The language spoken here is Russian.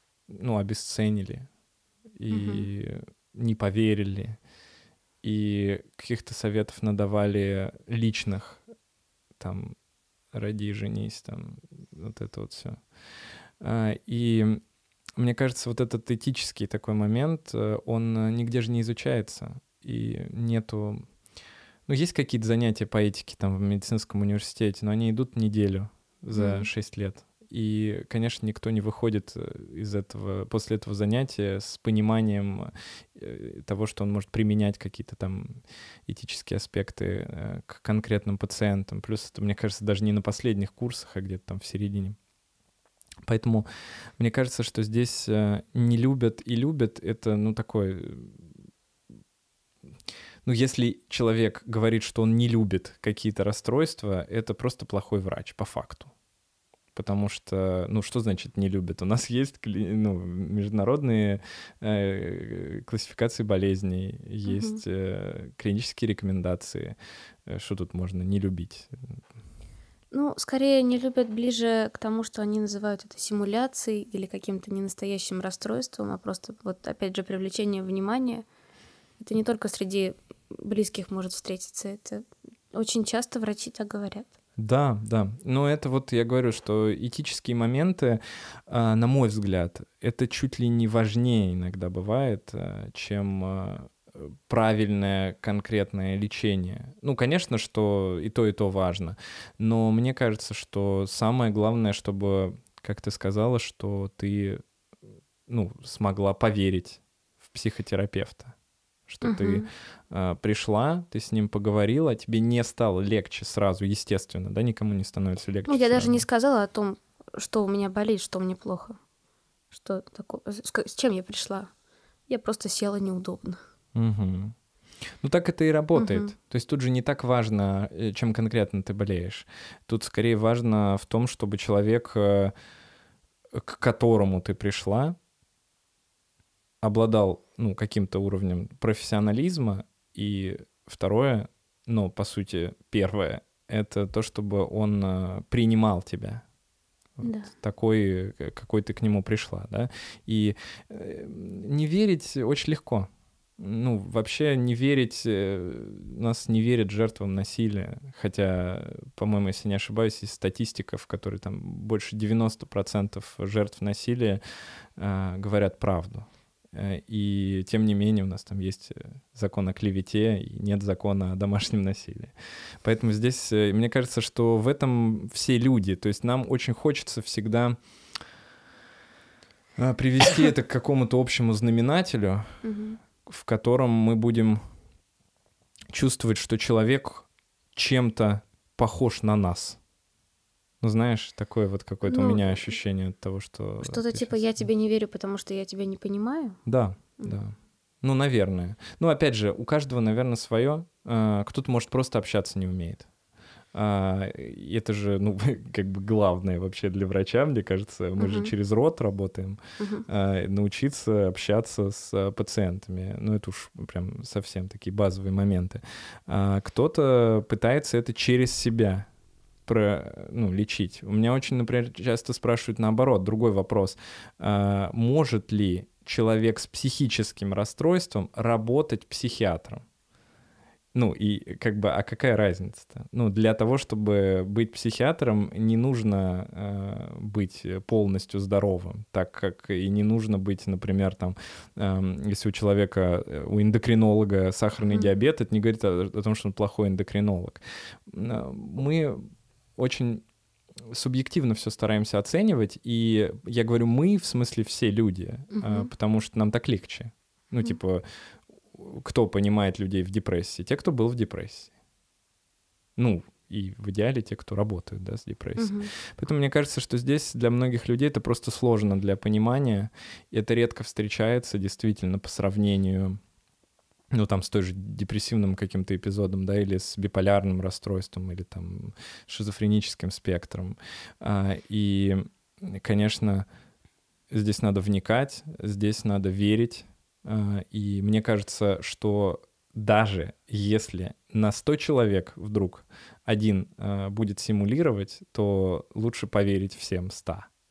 ну, обесценили и не поверили, и каких-то советов надавали личных, там, роди, женись, там, вот это вот все. И мне кажется, вот этот этический такой момент, э, он нигде же не изучается, и нету... Ну, есть какие-то занятия по этике там в медицинском университете, но они идут неделю за Мгм. 6 лет. И, конечно, никто не выходит э, из этого, после этого занятия с пониманием э, того, что он может применять какие-то там этические аспекты э, к конкретным пациентам. Плюс это, мне кажется, даже не на последних курсах, а где-то там в середине. Поэтому мне кажется, что здесь не любят и любят, это, ну, такой... э, Ну, если человек говорит, что он не любит какие-то расстройства, это просто плохой врач, по факту. Потому что, ну, что значит не любит? У нас есть ну, международные э, классификации болезней, есть э, клинические рекомендации. Э, Что тут можно не любить? Ну, скорее не любят ближе к тому, что они называют это симуляцией или каким-то ненастоящим расстройством, а просто вот опять же привлечение внимания. Это не только среди близких может встретиться, это очень часто врачи так говорят. Да, да. Но это вот я говорю, что этические моменты, а, на мой взгляд, это чуть ли не важнее иногда бывает, а, чем а, правильное конкретное лечение. Ну, конечно, что и то, и то важно. Но мне кажется, что самое главное, чтобы, как ты сказала, что ты ну, смогла поверить в психотерапевта. Что ты Мгм. а, пришла, ты с ним поговорила, тебе не стало легче сразу, естественно, да, никому не становится легче. Ну, я даже сразу. не сказала о том, что у меня болит, что мне плохо. Что такое? С чем я пришла? Я просто села неудобно. Мгм. Ну так это и работает. Мгм. То есть тут же не так важно, э, чем конкретно ты болеешь. Тут скорее важно в том, чтобы человек, э, к которому ты пришла, обладал ну, каким-то уровнем профессионализма. И второе, ну, по сути, первое, это то, чтобы он э, принимал тебя. Вот Да. Такой, какой ты к нему пришла, да. И э, не верить очень легко. Ну, вообще не верить, э, нас не верят жертвам насилия, хотя, по-моему, если не ошибаюсь, есть статистика, в которой там больше 90% жертв насилия э, говорят правду. Э, и тем не менее у нас там есть э, закон о клевете и нет закона о домашнем насилии. Поэтому здесь, э, мне кажется, что в этом все люди. То есть нам очень хочется всегда привести это к какому-то общему знаменателю, в котором мы будем чувствовать, что человек чем-то похож на нас. Ну, знаешь, такое вот какое-то ну, у меня ощущение от того, что... Что-то типа «я тебе не верю, потому что я тебя не понимаю»? Да, mm. да. Ну, наверное. Ну, опять же, у каждого, наверное, свое. А, кто-то, может, просто общаться не умеет. А, это же, ну, как бы главное вообще для врача, мне кажется. Мы uh-huh. же через рот работаем. Uh-huh. Научиться общаться с пациентами. Ну, это уж прям совсем такие базовые моменты. Кто-то пытается это через себя про, ну, лечить. У меня очень, например, часто спрашивают наоборот, другой вопрос. А, может ли человек с психическим расстройством работать психиатром? Ну, и как бы, а какая разница-то? Ну, для того, чтобы быть психиатром, не нужно э, быть полностью здоровым, так как и не нужно быть, например, там, э, если у человека, э, у эндокринолога сахарный mm-hmm. диабет, это не говорит о, о том, что он плохой эндокринолог. Э, мы очень субъективно все стараемся оценивать, и я говорю мы, в смысле все люди, угу. потому что нам так легче. Ну, угу. типа, кто понимает людей в депрессии? Те, кто был в депрессии. Ну, и в идеале те, кто работают, да, с депрессией. Угу. Поэтому мне кажется, что здесь для многих людей это просто сложно для понимания, и это редко встречается действительно по сравнению ну, там, с той же депрессивным каким-то эпизодом, да, или с биполярным расстройством, или там шизофреническим спектром. А, и, конечно, здесь надо вникать, здесь надо верить. А, и мне кажется, что даже если на 100 человек вдруг один а, будет симулировать, то лучше поверить всем 100.